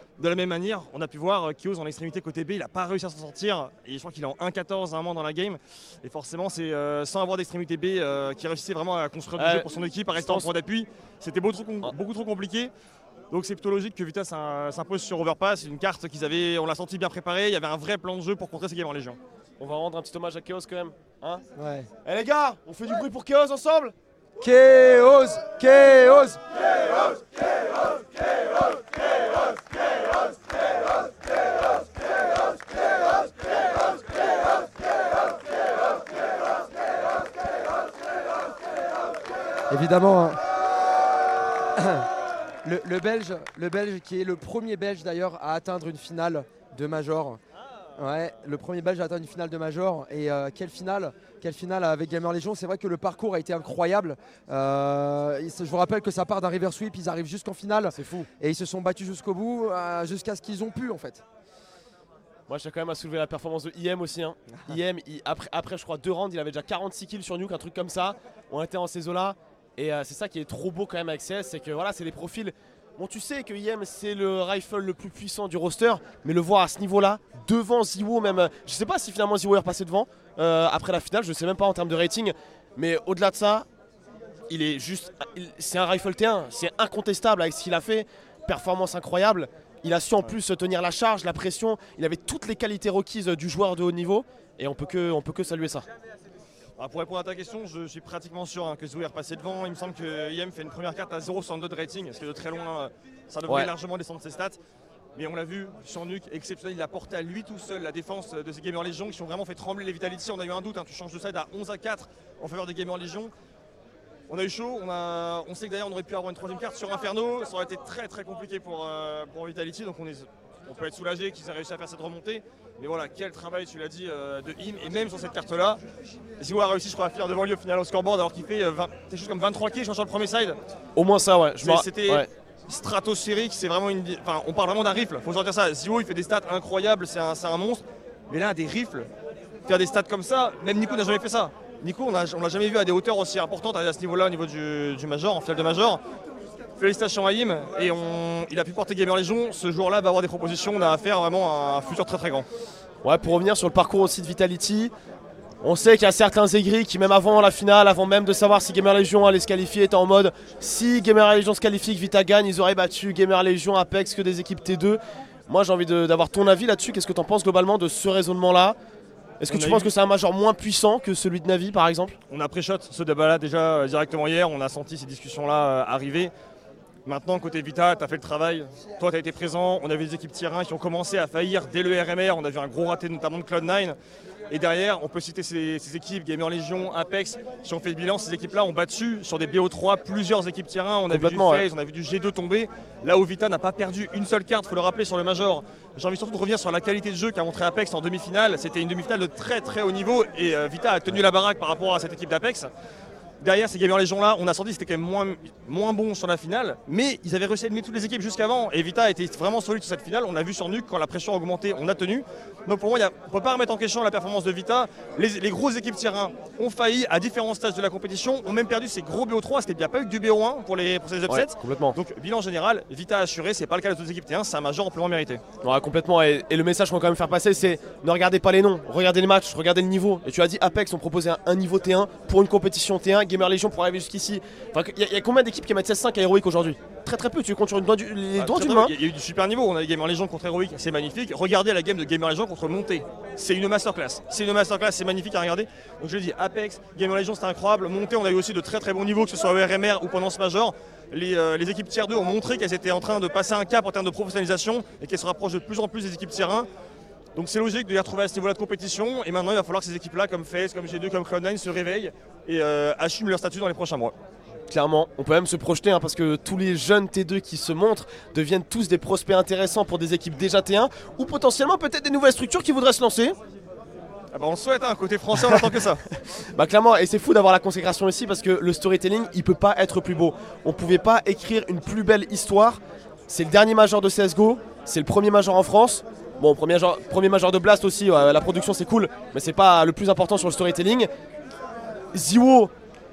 De la même manière, on a pu voir euh, Kios en extrémité côté B, il n'a pas réussi à s'en sortir. Et je crois qu'il est en 1-14 à un moment dans la game. Et forcément, c'est euh, sans avoir d'extrémité B euh, qui réussissait vraiment à construire du Ouais. jeu pour son équipe, à rester en point d'appui. C'était beaucoup, trop com- beaucoup trop compliqué. Donc c'est plutôt logique que Vita s'im- s'impose sur Overpass, une carte qu'ils avaient, on l'a senti bien préparée. Il y avait un vrai plan de jeu pour contrer ces games en Légion. On va rendre un petit hommage à Chaos quand même. Hein? Ouais. Eh les gars, on fait du bruit pour Chaos ensemble? Chaos Chaos Évidemment, hein. Belge, le Belge qui est le premier Belge d'ailleurs à atteindre une finale de Major. Ouais, le premier Belge à atteindre une finale de Major. Et euh, quelle finale Quelle finale avec Gamer Legion C'est vrai que le parcours a été incroyable. Euh, je vous rappelle que ça part d'un river sweep, ils arrivent jusqu'en finale. C'est fou. Et ils se sont battus jusqu'au bout, euh, jusqu'à ce qu'ils ont pu en fait. Moi, je tiens quand même à soulever la performance de IM aussi. hein. IM, il- après, après, je crois, deux rounds, il avait déjà 46 kills sur Nuke, un truc comme ça. On était en ces eaux-là. Et c'est ça qui est trop beau quand même avec CS, c'est que voilà, c'est des profils. Bon, tu sais que IM, c'est le rifle le plus puissant du roster, mais le voir à ce niveau-là, devant Ziwo, même. Je sais pas si finalement Ziwo est repassé devant euh, après la finale, je sais même pas en termes de rating. Mais au-delà de ça, il est juste. C'est un rifle T1, c'est incontestable avec ce qu'il a fait. Performance incroyable. Il a su en plus tenir la charge, la pression. Il avait toutes les qualités requises du joueur de haut niveau. Et on peut que, on peut que saluer ça. Alors, pour répondre à ta question, je suis pratiquement sûr hein, que Zou est repassé devant. Il me semble que IM fait une première carte à 0,62 de rating, ce qui est de très loin, euh, ça devrait Ouais. largement descendre ses stats. Mais on l'a vu Nuke, exceptionnel, il a porté à lui tout seul la défense de ces Gamer Legion qui ont vraiment fait trembler les Vitality. On a eu un doute, hein, tu changes de side à 11 à 4 en faveur des Gamer Legion. On a eu chaud, on, a, on sait que d'ailleurs on aurait pu avoir une troisième carte sur Inferno, ça aurait été très très compliqué pour, euh, pour Vitality, donc on, est, on peut être soulagé qu'ils aient réussi à faire cette remontée. Mais voilà, quel travail, tu l'as dit, euh, de Im, et même sur cette carte-là, Ziwo a réussi, je crois, à finir devant lui au final au scoreboard alors qu'il fait euh, 20 quelque chose comme 23 kills sur le premier side. Au moins ça, ouais. Je C'était ouais. stratosphérique, c'est vraiment une. Enfin, on parle vraiment d'un rifle, faut dire ça. Ziwo il fait des stats incroyables, c'est un, monstre. Mais là, des rifles, faire des stats comme ça, même Nico n'a jamais fait ça. Nico, on l'a on l'a jamais vu à des hauteurs aussi importantes à ce niveau-là, au niveau du, du Major, en finale de Major. Félicitations à Im, et on, il a pu porter Gamer Légion. Ce jour-là va avoir des propositions, on a affaire vraiment à un futur très très grand. Ouais, pour revenir sur le parcours aussi de Vitality, on sait qu'il y a certains aigris qui, même avant la finale, avant même de savoir si Gamer Legion allait se qualifier, étaient en mode si Gamer Legion se qualifie, que Vita gagne, ils auraient battu Gamer Legion, Apex, que des équipes T2. Moi, j'ai envie d'avoir ton avis là-dessus. Qu'est-ce que tu en penses globalement de ce raisonnement-là? Est-ce que On tu penses eu- que c'est un major moins puissant que celui de Navi, par exemple? On a pré-shot ce débat-là déjà euh, directement hier, on a senti ces discussions-là euh, arriver. Maintenant, côté Vita, tu as fait le travail. Toi, tu as été présent. On avait des équipes 1 qui ont commencé à faillir dès le RMR. On a vu un gros raté, notamment de Cloud9. Et derrière, on peut citer ces, ces équipes, Gamer Legion, Apex. Si on fait le bilan, ces équipes-là ont battu sur des BO3 plusieurs équipes 1. On a vu du ouais. On a vu du G2 tomber. Là où Vita n'a pas perdu une seule carte, faut le rappeler sur le Major. J'ai envie surtout de revenir sur la qualité de jeu qu'a montré Apex en demi-finale. C'était une demi-finale de très très haut niveau et euh, Vita a tenu la baraque par rapport à cette équipe d'Apex. Derrière ces Gamer Legion là, on a senti que c'était quand même moins, moins bon sur la finale, mais ils avaient réussi à éliminer toutes les équipes jusqu'avant. Et Vita a été vraiment solide sur cette finale. On a vu sur Nuke quand la pression a augmenté, on a tenu. Donc pour moi, il y a- on ne peut pas remettre en question la performance de Vita. Les, les grosses équipes tier 1 ont failli à différents stages de la compétition, ont même perdu ces gros BO3. C'était bien pas eu que du BO1 pour, les, pour ces upsets. Ouais, complètement. Donc bilan général, Vita assuré, c'est pas le cas des autres équipes T1, c'est un major amplement mérité. Ouais, complètement. Et, et le message qu'on va quand même faire passer, c'est ne regardez pas les noms, regardez les matchs, regardez le niveau. Et tu as dit Apex, on proposait un, un niveau T1 pour une compétition T1, Gamer Legion pour arriver jusqu'ici. Enfin, il y, a- il y a combien d'équipes qui mettent 16-5 à Heroic aujourd'hui? Très très peu, tu comptes sur une doigt du- les Ah, doigts très d'une très main. bien. Il y a eu du super niveau, on a Gamer Legion contre Heroic, c'est magnifique. Regardez la game de Gamer Legion contre Monté. C'est une masterclass. C'est une masterclass, c'est magnifique à regarder. Donc je le dis, Apex, Gamer Legion c'était incroyable. Monté, on a eu aussi de très très bons niveaux, que ce soit au RMR ou pendant ce major. Les, euh, les équipes tier 2 ont montré qu'elles étaient en train de passer un cap en termes de professionnalisation et qu'elles se rapprochent de plus en plus des équipes tier 1. Donc c'est logique de les retrouver à ce niveau-là de compétition. Et maintenant, il va falloir que ces équipes-là, comme FaZe, comme G2, comme Cloud9, se réveillent et euh, assument leur statut dans les prochains mois. Clairement, on peut même se projeter hein, parce que tous les jeunes T2 qui se montrent deviennent tous des prospects intéressants pour des équipes déjà T1 ou potentiellement peut-être des nouvelles structures qui voudraient se lancer. Ah bah on le souhaite, hein, côté français, on attend que ça. Bah clairement, et c'est fou d'avoir la consécration ici parce que le storytelling, il peut pas être plus beau. On pouvait pas écrire une plus belle histoire. C'est le dernier major de CSGO, c'est le premier major en France. Bon, premier major, premier major de Blast aussi, ouais, la production c'est cool, mais c'est pas le plus important sur le storytelling. Ziwo,